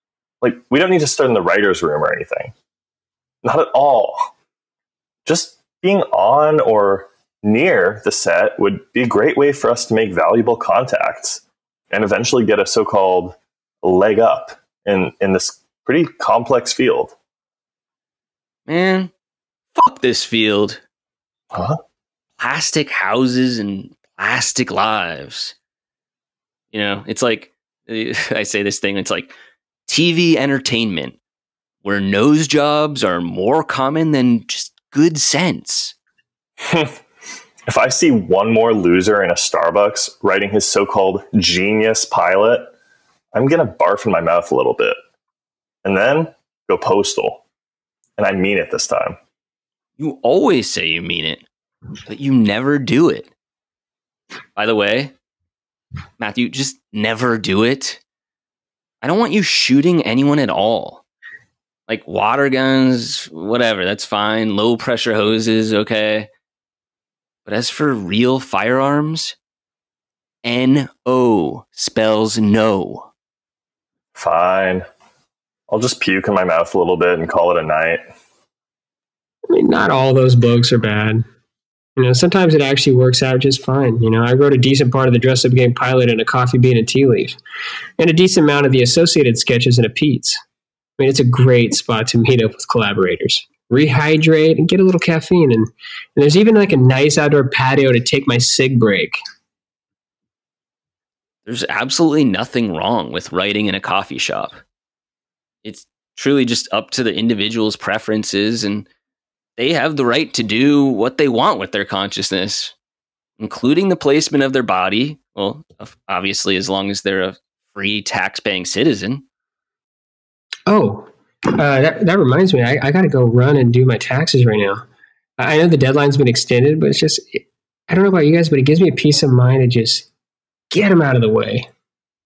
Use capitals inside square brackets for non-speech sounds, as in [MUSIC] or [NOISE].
Like, we don't need to start in the writer's room or anything. Not at all. Just being on or near the set would be a great way for us to make valuable contacts and eventually get a so-called leg up in in this pretty complex field. Man, fuck this field. Huh? Plastic houses and plastic lives. You know, it's like [LAUGHS] I say this thing, it's like TV entertainment where nose jobs are more common than just good sense. [LAUGHS] if I see one more loser in a Starbucks writing his so called genius pilot, I'm going to barf in my mouth a little bit. And then go postal. And I mean it this time. You always say you mean it, but you never do it. By the way, Matthew, just never do it. I don't want you shooting anyone at all. Like water guns, whatever, that's fine. Low pressure hoses, okay. But as for real firearms, N O spells no. Fine. I'll just puke in my mouth a little bit and call it a night. I mean, not all those blokes are bad. You know, sometimes it actually works out just fine. You know, I wrote a decent part of the Dress Up Gang pilot in a coffee bean and tea leaf, and a decent amount of the associated sketches in a Pete's. I mean, it's a great spot to meet up with collaborators rehydrate and get a little caffeine. And, and there's even like a nice outdoor patio to take my sig break. There's absolutely nothing wrong with writing in a coffee shop. It's truly just up to the individual's preferences and they have the right to do what they want with their consciousness. including the placement of their body. Well, obviously, as long as they're a free tax paying citizen. Oh, uh, that, that reminds me. I, I got to go run and do my taxes right now. I know the deadline's been extended, but it's just, I don't know about you guys, but it gives me a peace of mind to just get them out of the way.